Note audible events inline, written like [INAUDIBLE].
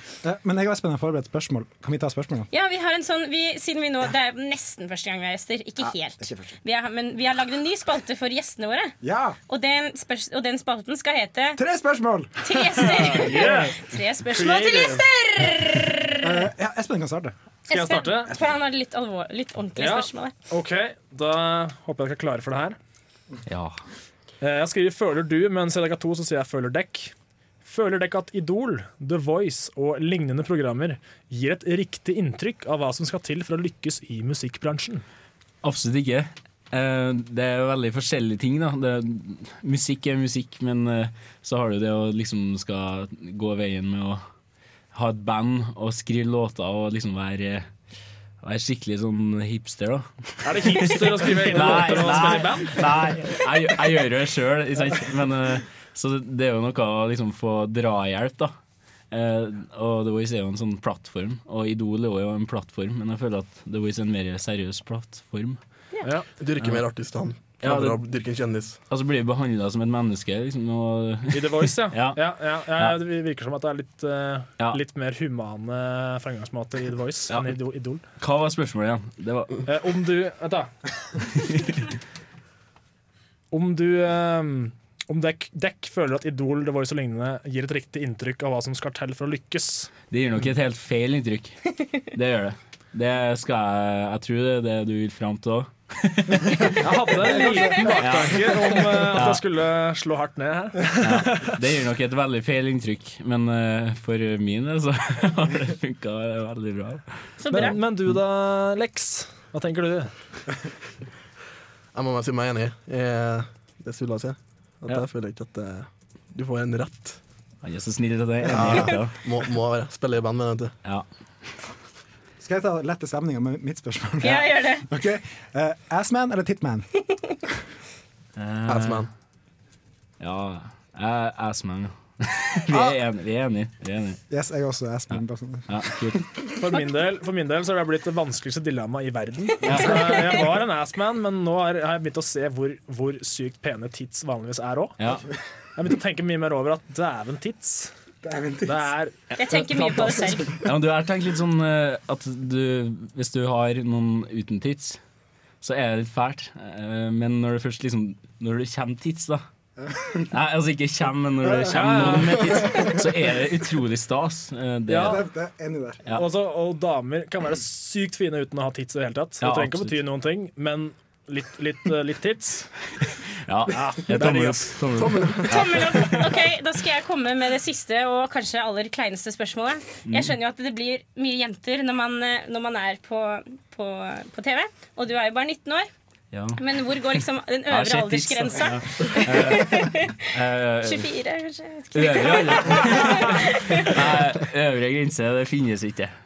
Eh, Men jeg og Espen har forberedt spørsmål. Kan vi ta spørsmålene? Ja, vi har en sånn vi, Siden vi nå Det er nesten første gang vi har gjester. Ikke helt. Vi har, men vi har lagd en ny spalte for gjestene våre. Ja! Og den, spørs, og den spalten skal hete Tre spørsmål! Til [LAUGHS] gjester. Yeah. Tre spørsmål til Creative. gjester! Eh, ja, Espen kan starte. Skal jeg Espen, starte? For han har litt, alvor, litt ordentlige Ja. spørsmål. her. OK, da håper jeg dere er klare for det her. Ja. Eh, Jeg skriver 'føler du', men siden dere er to, så sier jeg 'føler dekk'. Føler dere at Idol, The Voice og lignende programmer gir et riktig inntrykk av hva som skal til for å lykkes i musikkbransjen? Absolutt ikke. Eh, Det er jo veldig forskjellige ting, da. Det, musikk er musikk, men eh, så har du det å liksom skal gå veien med å ha et band og skrive låter og liksom være, eh, være skikkelig sånn hipster, da. Er det hipster å skrive egne låter og spille i band? nei. Jeg, jeg gjør jo det sjøl, ikke sant. Men, eh, så det er jo noe å liksom få drahjelp, da. Eh, og The Voice er jo en sånn plattform, og Idol er jo en plattform, men jeg føler at The Voice er en mer seriøs plattform. Ja. Dyrker mer artist, han. Ja, Framfor det- å dyrke en kjendis. Altså blir vi behandla som et menneske, liksom. Og, [LAUGHS] I The Voice, ja. Ja. Ja, ja, ja. Det virker som at det er litt, eh, Ja. litt mer humane framgangsmåter i The Voice Ja. enn i Do- Idol. hva var spørsmålet igjen? Det var Eh, Om du Vent, da. Om du eh, om dekk, dekk føler at Idol, The Voice og lignende gir et riktig inntrykk av hva som skal til for å lykkes, Det gir nok et helt feil inntrykk. Det gjør det. Det skal jeg Jeg tror det er det du vil fram til òg. Jeg hadde en liten baktanke om eh, at jeg skulle slå hardt ned her. Det gir nok et veldig feil inntrykk, men eh, for min del så [LAUGHS] har det funka veldig bra. Så bra. Men, men du da, Lex? Hva tenker du? Jeg må bare si meg enig i eh, det Sula sier. At Ja. jeg føler ikke at eh, du får en rett. Han er så snill at det er enig i hjertet. Må, må være. Spille i band med den, vet du. Ja. Skal jeg ta lette stemninga med mitt spørsmål? Ja, gjør det. [LAUGHS] Ok, eh, Assman eller Titman? Eh, Assman. Ja. Jeg er Assman. [LAUGHS] Vi er enige. Vi er enige. Vi er enige. Yes, jeg er også Assman. bare sånn. Ja, kult. For min del, for min del så har det blitt det vanskeligste dilemmaet i verden. Så jeg var en assman, men nå har har jeg begynt å se hvor, hvor sykt pene tits vanligvis er òg. Ja. Jeg har begynt å tenke mye mer over at dæven tits. Det er Jeg tenker mye på det selv. Ja, men du har tenkt litt sånn eh, at du, hvis du har noen uten tits, så er det litt fælt. Eh, men når det først liksom Når det kommer tits, da Nei, altså ikke kommer, men når det kommer noen med tits, så er det utrolig stas. Eh, det, Ja. Det er enig der. Ja. altså, Og damer kan være sykt fine uten å ha tits i det hele tatt. Det Ja, trenger ikke å absolutt. bety noen ting, men litt, litt, eh, litt tits. ja, det er tommel opp. Tommel opp. [LAUGHS] Tommel opp. Ok, Da skal jeg komme med det siste og kanskje aller kleineste spørsmålet. Jeg skjønner jo at det blir mye jenter når man, eh, når man er på, på, på TV, og du er jo bare 19 år. Ja. Men hvor går liksom den Jeg øvre har sett tits, da. aldersgrensa? [LAUGHS] Eh, 24, kanskje? Jeg vet ikke. øvre alder. Nei, øvre grense, det finnes ikke.